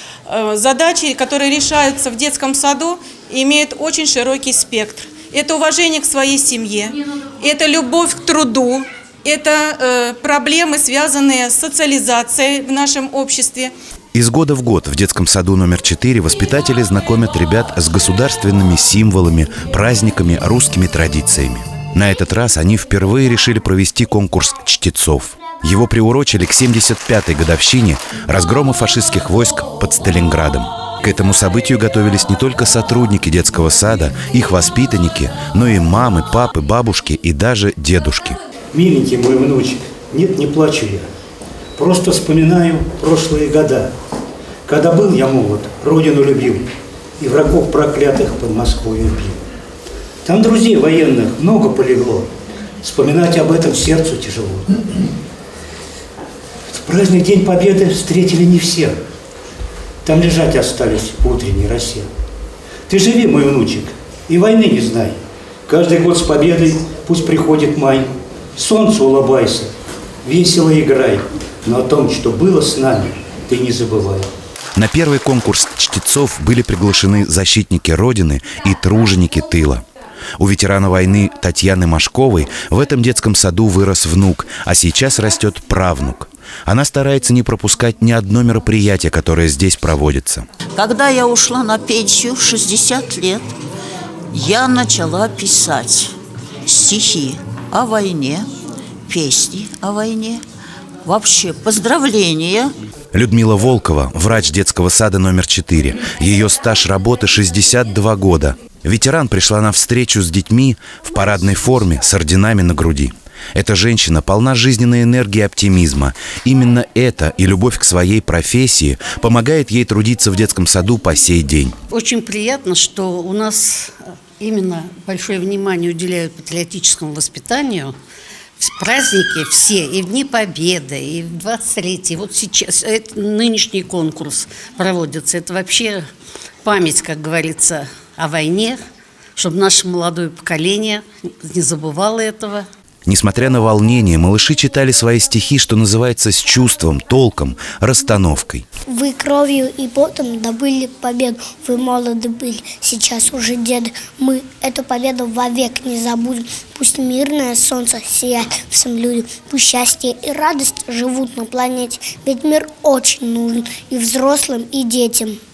Э, задачи, которые решаются в детском саду, имеют очень широкий спектр. Это уважение к своей семье, это любовь к труду, это э, проблемы, связанные с социализацией в нашем обществе. Из года в год в детском саду номер 4 воспитатели знакомят ребят с государственными символами, праздниками, русскими традициями. На этот раз они впервые решили провести конкурс чтецов. Его приурочили к 75-й годовщине разгрома фашистских войск под Сталинградом. К этому событию готовились не только сотрудники детского сада, их воспитанники, но и мамы, папы, бабушки и даже дедушки. Миленький мой внучек, нет, не плачу я. Просто вспоминаю прошлые года. Когда был я молод, родину любил, и врагов проклятых под Москвой убил. Там друзей военных много полегло, вспоминать об этом сердцу тяжело. В праздник День Победы встретили не все – там лежать остались в утренней. Ты живи, мой внучек, и войны не знай. Каждый год с победой пусть приходит май. Солнцу улыбайся, весело играй, но о том, что было с нами, ты не забывай. На первый конкурс чтецов были приглашены защитники Родины и труженики тыла. У ветерана войны Татьяны Машковой в этом детском саду вырос внук, а сейчас растет правнук. Она старается не пропускать ни одно мероприятие, которое здесь проводится. Когда я ушла на пенсию в 60 лет, я начала писать стихи о войне, песни о войне, вообще поздравления. Людмила Волкова, врач детского сада номер 4. Ее стаж работы 62 года. Ветеран пришла на встречу с детьми в парадной форме с орденами на груди. Эта женщина полна жизненной энергии и оптимизма. Именно это и любовь к своей профессии помогает ей трудиться в детском саду по сей день. Очень приятно, что у нас именно большое внимание уделяют патриотическому воспитанию. Праздники все, и в Дни Победы, и в 23-й. Вот сейчас это, нынешний конкурс проводится. Это вообще память, как говорится, о войне, чтобы наше молодое поколение не забывало этого. Несмотря на волнение, малыши читали свои стихи, что называется, с чувством, толком, расстановкой. Вы кровью и потом добыли победу. Вы молоды были, сейчас уже деды. Мы эту победу вовек не забудем. Пусть мирное солнце сияет всем людям. Пусть счастье и радость живут на планете. Ведь мир очень нужен и взрослым, и детям.